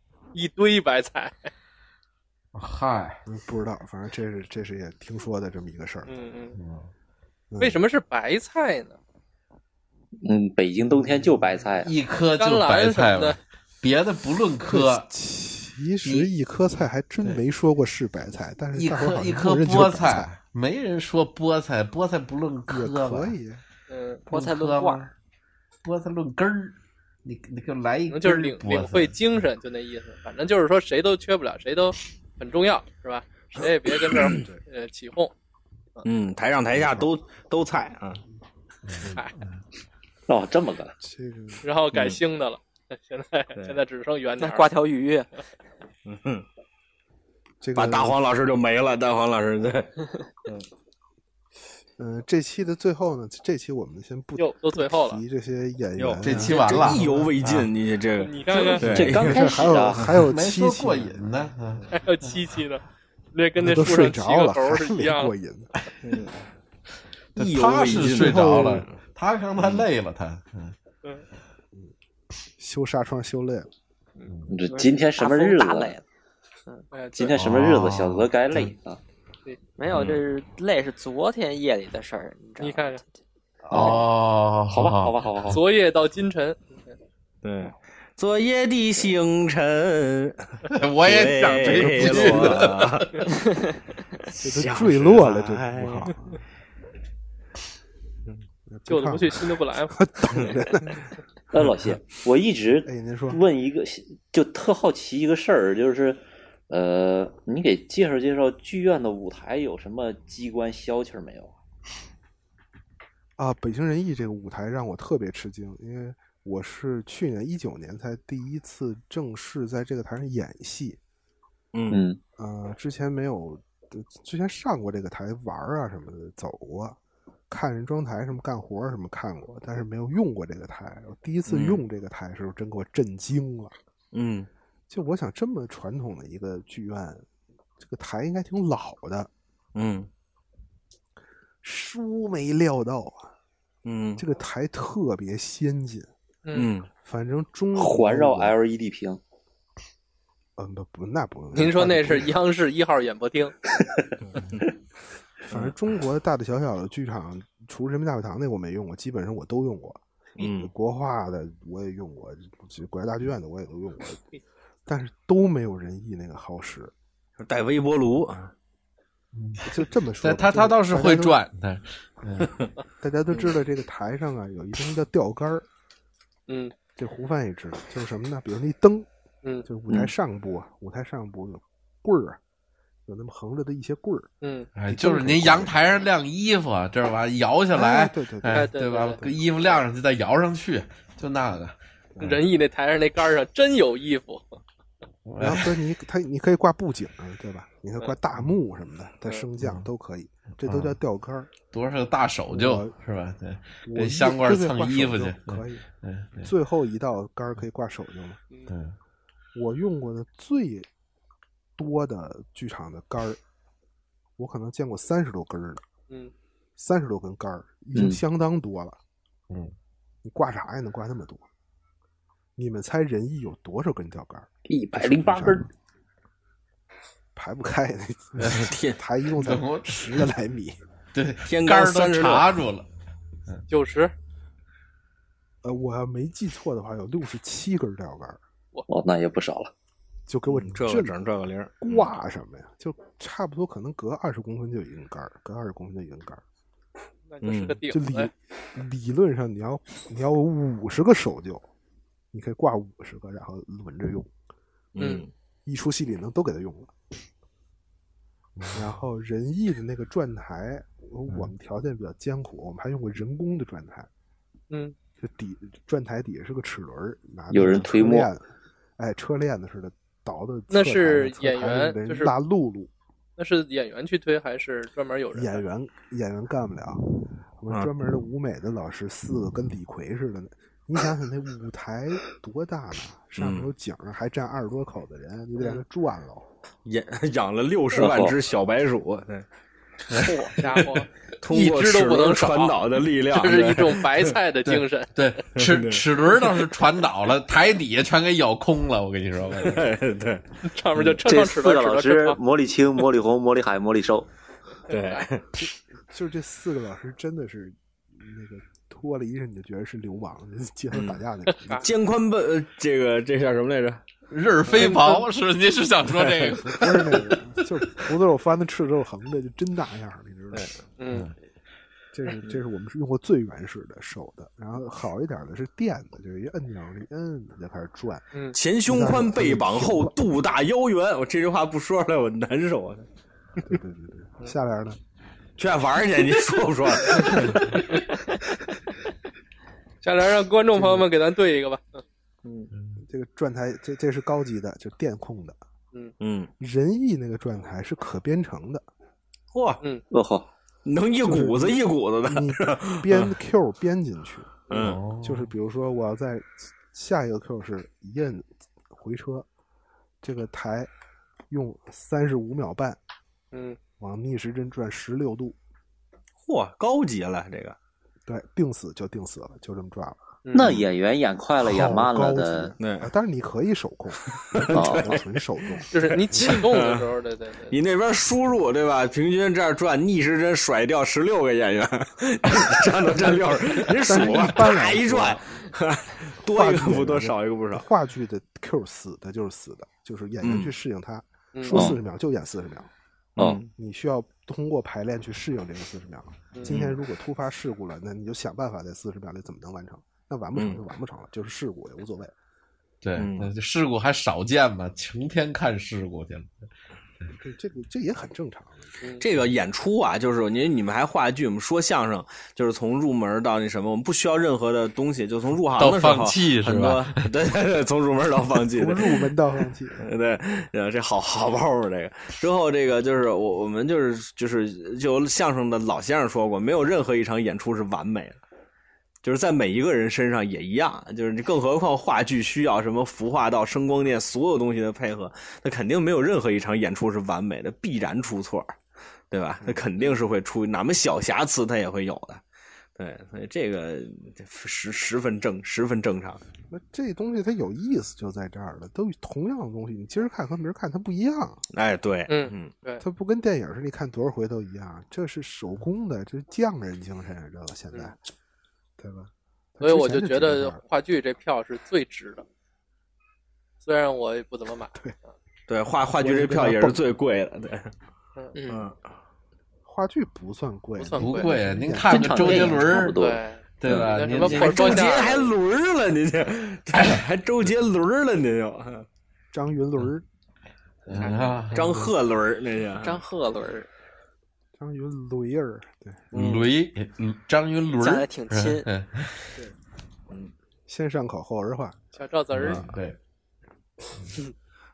一堆白菜，嗨，不知道，反正这是这是也听说的这么一个事儿。嗯嗯，为什么是白菜呢？嗯，北京冬天就白菜，啊一颗就白菜了，别的不论颗，其实一颗菜还真没说过是白菜，但是一大伙儿颗好一像颗默认就是菠白菜。菜，没人说菠菜，菠菜不论颗吧可以，嗯，菠菜论罐儿，菠菜论根儿，你你给我来一可根能嗯就是儿领菠领菜会精神，就那意思。反正就是说，谁都缺不了，谁都很重要，是吧？谁也别跟这儿呃起哄。嗯，台上台下都都菜啊。嗨，哦，这么个，然后嗯改星的了，现在现在只剩圆点儿了。挂条鱼跃，嗯，这个把大黄老师就没了，大黄老师对，嗯，这期的最后呢，这期我们先不哟都最后了提这些演员哟啊，，这意犹未尽，你这个，你看看对这刚开始还有啊还有没七说期过呢瘾呢，嗯还有七期呢，那跟那都树睡上七着个了，头儿还是一没样过的。瘾 呢。 意犹他未是尽。睡着了，他让他累了，他嗯嗯，修纱窗修累了，你这嗯今天什么日子大风大累？嗯今天什么日哦子？小泽该累啊！没有，嗯这是累是昨天夜里的事儿，你知道你看看，哦，，好吧，好吧，好吧，好吧。昨夜到今晨，对，昨夜的星辰 我也想这坠个不落行了， 这都坠落了，这哎不好。旧的不去，新的 不来嘛。 哎，老谢，我一直哎说问一个，就特好奇一个事儿，就是，呃，你给介绍介绍剧院的舞台有什么机关消气儿没有啊？啊！北京人艺这个舞台让我特别吃惊，因为我是去年一九年才第一次正式在这个台上演戏。嗯呃，之前没有，呃之前上过这个台玩儿啊什么的，走过，看人装台什么干活儿什么看过，但是没有用过这个台。我第一次嗯用这个台的时候，真给我震惊了。嗯就我想，这么传统的一个剧院，这个台应该挺老的，嗯殊没料到啊，嗯，这个台特别先进。嗯，反正中国环绕啊我 LED 屏，嗯，不不，那不，您说那是央视一号演播 厅？嗯反正中国大大小小的剧场，除人民大会堂那我没用过，基本上我都用过。嗯，国画的我也用过，就国家大剧院的我也都用过，嗯 但是都没有仁义那个好使。带微波炉，就这么说吧。但他就是他倒是会转大 家都但嗯大家都知道这个台上啊有一东西叫吊杆儿，嗯，这胡范也知道，就是什么呢？比如那灯，嗯，就是舞台上部，啊，舞台上部有棍儿啊，有那么横着的一些棍儿，嗯，哎，就是您阳台上晾衣服，啊这玩意儿摇下来，哎对对对哎对对吧？跟衣服晾上去再摇上去，就那个。仁义那台上那杆儿上真有衣服，哎然啊后跟你他你可以挂布景儿，对吧？你可以挂大幕什么的，在升降都可以，这都叫吊杆儿。多少大手就是吧？对，我跟一香罐对对挂蹭衣服手去，就可以嗯， 对最后一道杆儿可以挂手就嘛。嗯，我用过的最多的剧场的杆儿，我可能见过三十多根儿了，嗯，三十多根杆儿已经嗯相当多了。嗯，你挂啥呀？能挂那么多？你们猜仁义有多少根吊杆？一百零八根儿， 排不开 那台一共才怎么十个来米，对天杆杆儿都36查住了，九十。呃，我要没记错的话，有六十七根吊杆儿，哦，那也不少了。就给我嗯这个整这个零儿，挂什么呀？就差不多可能隔二十公分就有一根杆儿，隔二十公分就有一根杆儿。那就是个顶嗯就理子。 理论上你要你要五十个手臼，你可以挂五十个，然后轮着用。嗯，一出戏里能都给他用了。嗯然后仁义的那个转台，我我嗯们条件比较艰苦，我们还用过人工的转台，嗯，就底转台底下是个齿轮儿，拿那有人个车推磨链，哎，车链子似的倒的。那是侧台演侧台员，人就是拉辘轳，那是演员去推还是专门有人？演员演员干不了，我们专门的舞美的老师四个跟李逵似的呢。你想想那舞台多大呢？上面有景儿，还站二十多口子人，你得让他转喽。养 养了六十万只小白哦鼠，对，，嚯家伙 通过齿轮传导的力量，这是一对种白菜的精 神。对， 齿齿轮倒是传导了，台底下全给咬空了。我跟 你说，对， 嗯上面就抻这上四齿个轮，齿老轮抻师上，魔力青、魔力红、魔力海、魔力兽，对，就是这四个老师真的是那个脱了衣裳你就觉得是流氓，街头打架那种。 肩宽奔，呃这个这叫什么来着？呃日飞 袍是您是想说这嗯个？不是那 个，就是胡子肉翻的，赤子肉横的，就真那样儿，你知道吗？嗯，这是这是我们是用过最原始的手的，然后好一点的是电的，就是一按钮儿一摁它就开始转。嗯嗯前胸宽，背膀厚，肚大腰圆。我这句话不说出来，我难受啊！对对对 对，下联呢？去玩儿去，你 哎说不说？下来让观众朋友们给咱对一个吧。嗯嗯这个转台，这这是高级的，就电控的。嗯嗯，仁义那个转台是可编程的，嚯，嗯，哦吼，能一股子一股子的，你是吧 编 Q 编进去。哦嗯就是比如说我要在下一个 Q 是一摁回车，这个台用三十五秒半嗯，往逆时针转十六度，嚯，高级了这个。嗯对，定死就定死了，就这么转了。嗯那演员演快了、演慢了的，啊但是你可以手 控，哦纯啊手动， 就是你启动的时嗯候，对对对，你那边输入对吧？平均这样转，逆时针甩掉十六个演员， 这样能 占六十。您数但是一般吧，啪来一说啊转，多一个不多，少一个不少。话剧的 Q 死的就是死的，就是演员去适应它，嗯说嗯四十秒就演四十秒。嗯哦，你需要通过排练去适应这个四十秒。嗯今天如果突发事故了，那你就想办法在四十秒内怎么能完成。那完不成嗯就完不成了，就是事故也无所谓。对，嗯那这事故还少见吗？晴天看事故去了。这这个这也很正常。这个演出啊，就是您你们还话剧，我们说相声，就是从入门到那什么，我们不需要任何的东西，就从入行的时候到放弃是很多 吧对对对，从入门到放弃，从对入门到放弃， 对，呃，这好好包袱这个。之后这个就是我我们就是就是就相声的老先生说过，没有任何一场演出是完美的。就是在每一个人身上也一样，就是你更何况话剧需要什么服化道、声光电所有东西的配合，那肯定没有任何一场演出是完美的，必然出错，对吧？那肯定是会出哪么小瑕疵，它也会有的。对，所以这个这十十分正，十分正常。那这东西它有意思就在这儿了，都同样的东西，你今儿看和明儿看它不一样。哎，对，嗯对，它不跟电影似的，你看多少回都啊一样。这是手工的，这是匠人精神，这到现在，对吧？所以我就觉得话剧这票是最值的。虽然我也不怎么买，啊对话话剧这票也是最贵的，对，嗯，话剧不算贵，不算不贵啊您看看周杰伦儿对对吧嗯那您什么这破周周杰杰还轮儿了，您这还还周杰轮儿了，您又张云轮啊，嗯张鹤轮儿那是张鹤轮儿，张云雷儿，对，雷嗯张云雷长得挺亲嗯先上口后儿化，小赵子儿，对，